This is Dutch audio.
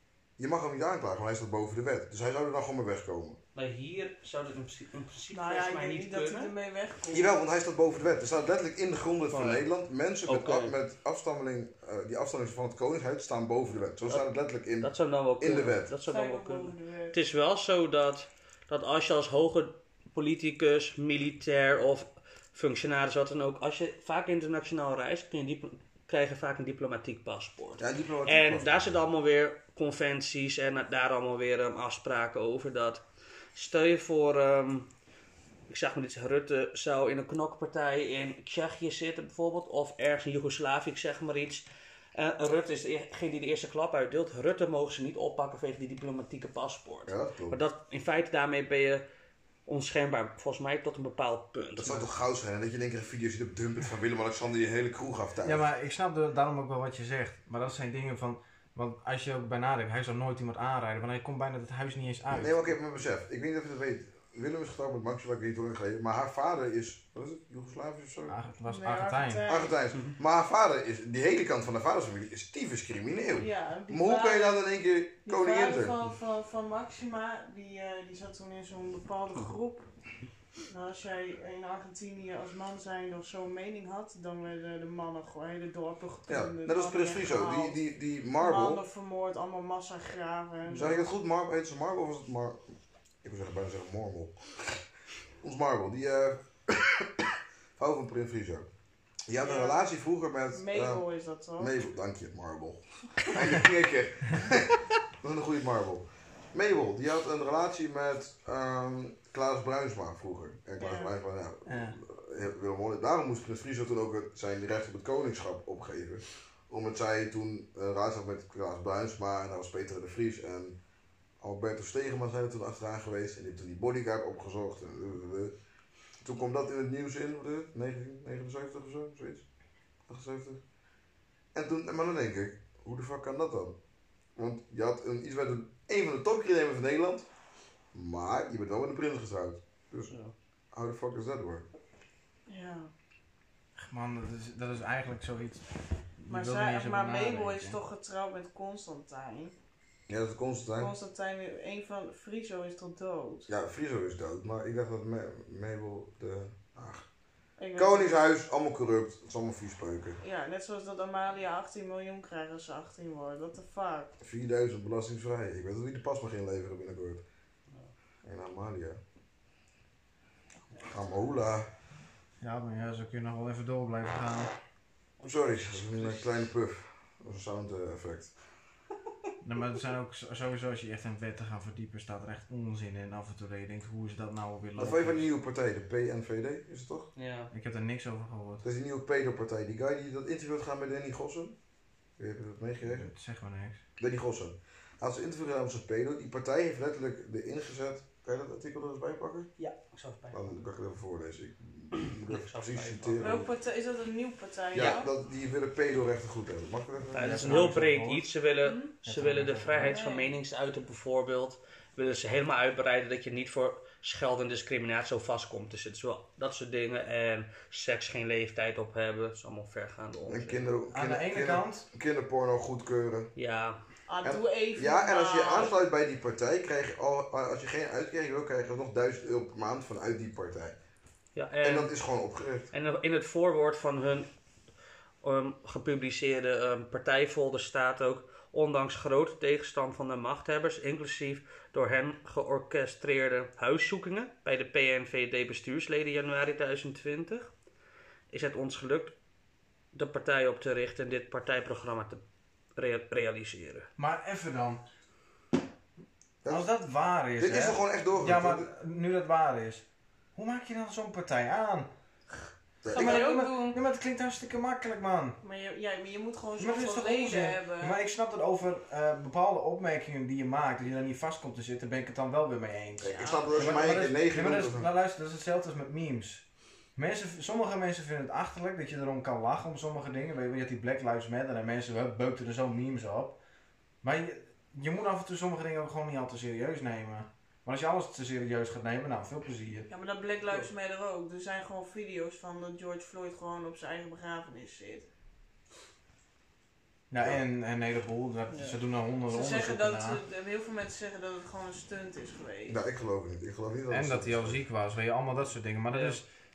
Je mag hem niet aanklagen, want hij staat boven de wet. Dus hij zou er dan gewoon mee wegkomen. Maar hier zou dat in principe, in principe nou ja, ik volgens mij denk niet niet dat hij kunnen. ermee wegkomt. Jawel, want hij staat boven de wet. Er staat letterlijk in de grondwet van Oh, ja. Nederland. Mensen Oké. met, af- met afstammeling, eh, die afstammeling van het koningshuis staan boven de wet. Zo Ja. staat het letterlijk in. Dat zou dan wel kunnen. de wet. Dat zou Sta dan je wel nog kunnen. boven de wet. Het is wel zo dat, dat als je als hoge politicus, militair of functionaris, wat dan ook, als je vaak internationaal reist, kun je diplo- krijg je vaak een diplomatiek paspoort. Ja, diplomatiek En paspoort. daar zitten allemaal weer conventies en daar allemaal weer ehm, afspraken over dat. Stel je voor, ehm, ik zag me dit, Rutte zou in een knokpartij in Tsjechië zitten bijvoorbeeld, of ergens in Joegoslavië, ik zeg maar iets. En Rutte is degene die de eerste klap uitdeelt. Rutte mogen ze niet oppakken vanwege die diplomatieke paspoort. Ja, dat klopt. Maar dat, in feite daarmee ben je onschendbaar, volgens mij tot een bepaald punt. Dat zou toch goud zijn, hè? dat je in één keer een video ziet op Dumpet van Willem-Alexander die een hele kroeg aftuigt. Ja, maar ik snap da- daarom ook wel wat je zegt. Maar dat zijn dingen van. Want als je ook bij nadenkt, hij zou nooit iemand aanrijden, want hij komt bijna het huis niet eens uit. Nee, maar oké, maar besef. Ik weet niet of je dat weet. Willem is getrouwd met Maxi, waar ik niet door geleden. Maar haar vader is, wat is het, Joegoslavisch of zo? Ag- het was Nee, Argentijn. Mhm. Argentijns. Maar haar vader is, die hele kant van haar vaders familie is tyfus crimineel. Ja, die maar hoe kan je vader- dan in één keer Die koningin vader zijn? van, van, van Maxima, die, eh, die zat toen in zo'n bepaalde Oh. groep. Nou, als jij in Argentinië als man zijnde of zo'n mening had, dan werden de mannen gewoon hele dorpen Ja, getoond. net als Prins Friso, die, die, die Marble. Mannen vermoord, allemaal massagraven. en zo. Zeg ik het goed? Mar heet ze Marble of was het Mar... Ik wil zeggen, bijna zeggen Mormel. Ons Marble, die eh vrouw van Prins Frizo. Die had een Ja. relatie vroeger met... eh, Mabel is dat toch? Mabel, dank je, Marble. Eindelijk knikken. Dat is een goede Marble. Mabel, die had een relatie met ehm, Klaas Bruinsma vroeger. En Klaas Ja. Bruinsma, ja, Ja. heel- heel mooi. Daarom moest Prins Frizo toen ook het- zijn recht op het koningschap opgeven. Omdat zij toen een relatie had met Klaas Bruinsma en daar was Peter de Vries en Alberto Stegema zijn er toen achteraan geweest. En die heeft toen die bodyguard opgezocht. En, eh, eh, eh. Toen kwam dat in het nieuws in, wat is het, 1979 of zo, zoiets. 78. En toen, maar dan denk ik, hoe de fuck kan dat dan? Want je had een, iets met een, een van de topcriminelen van Nederland, maar je bent wel met een prins getrouwd. Dus, Ja. how the fuck is that work? Ja. Man, dat is, dat is eigenlijk zoiets. je Maar, wilt er zij, niet eens maar over Mabel nadenken. is toch getrouwd met Constantijn? Ja, dat is Constantijn. Constantijn, een van Friso is tot dood. Ja, Friso is dood, maar ik dacht dat Me- Mabel de... Ach. Ik weet- Koningshuis, allemaal corrupt. Het is allemaal viespeuken. Ja, net zoals dat Amalia 18 miljoen krijgt als ze 18 wordt. What the fuck? 4000 belastingsvrij. Ik weet dat wie de pas mag inleveren binnenkort. En Amalia. Amola. Ja, maar ja, zo kun je nog wel even door blijven gaan. Sorry, dat is een eh, kleine puff. Dat is een sound eh, effect. Nee, maar er zijn ook s- sowieso, als je echt in wetten gaat verdiepen, staat er echt onzin in af en toe. Dat je denkt, hoe is dat nou alweer Wat vond je van die logisch? nieuwe partij, de PNVD, is het toch? Ja. Ik heb er niks over gehoord. Dat is die nieuwe pedopartij. Die guy die dat interview had gaan met Danny Gossen. Heb je dat meegekregen? Dat zegt maar niks. Danny Gossen. Hij had zijn interview gedaan met zijn pedo. Die partij heeft letterlijk de ingezet. Kan je dat artikel er eens bij pakken? Ja, ik zou het bij. Nou, dan kan ik het even voorlezen. Ik moet Ik even zou precies het Welke citeren. partij? Is dat een nieuw partij? Ja, dat, die willen pedo-rechten goed hebben. Mag ik dat even? Ja, dat is een Ja, heel dat is breed ook iets. Ze willen, Hm? Ja, ze willen dat de is ook vrijheid wel. van Nee. meningsuiting bijvoorbeeld. Willen ze helemaal uitbreiden dat je niet voor scheld en discriminatie zo vastkomt. Dus het is wel dat soort dingen. En seks geen leeftijd op hebben. Dat is allemaal vergaande En onzin. kinder, Aan de kinder- ene kinder- kant, kinderporno goedkeuren. Ja, Ah, Ja, doe even Ja, en als je normaal. aansluit bij die partij, krijg je al, als je geen uitkering wil, krijg je nog 1000 euro per maand vanuit die partij. ja en, En en, dat is gewoon opgericht. in het voorwoord van hun ehm, gepubliceerde ehm, partijfolder staat ook... Ondanks grote tegenstand van de machthebbers, inclusief door hen georchestreerde huiszoekingen bij de PNVD-bestuursleden januari 2020, is het ons gelukt de partij op te richten en dit partijprogramma te rea- realiseren. maar even dan. Dat- Als dat waar is, Dit is hè? er gewoon echt doorgegaan. Ja, maar nu dat waar is, hoe maak je dan zo'n partij aan? Ga maar Ik- ook maar- doen. Ja, maar het klinkt hartstikke makkelijk, man. Maar je, ja, maar je moet gewoon Maar dat is zoveel toch leden onzin? hebben. Maar ik snap dat over eh, bepaalde opmerkingen die je maakt, dat je daar niet vast komt te zitten, ben ik het dan wel weer mee eens. Ik snap dat als je Ja, maar- mij maar een keer dat is- ja, maar 9 doet. dat is- of- Nou luister, dat is hetzelfde als met memes. Mensen, sommige mensen vinden het achterlijk dat je erom kan lachen om sommige dingen. Weet je, je had die Black Lives Matter en mensen hup, beukten er zo memes op. Maar je, je moet af en toe sommige dingen ook gewoon niet al te serieus nemen. Maar als je alles te serieus gaat nemen, nou veel plezier. Ja, maar dat Black Lives Matter ook. Er zijn gewoon video's van dat George Floyd gewoon op zijn eigen begrafenis zit. Nou Ja. en, en een heleboel, dat- Ja. dus ze doen er honderden Ze zeggen onderzoeken dat, naar. eh, heel veel mensen zeggen dat het gewoon een stunt is geweest. Nou, ik geloof het niet. Ik geloof niet dat En het dat zo hij al is. ziek was, weet je, allemaal dat soort dingen. Maar dat Ja. is,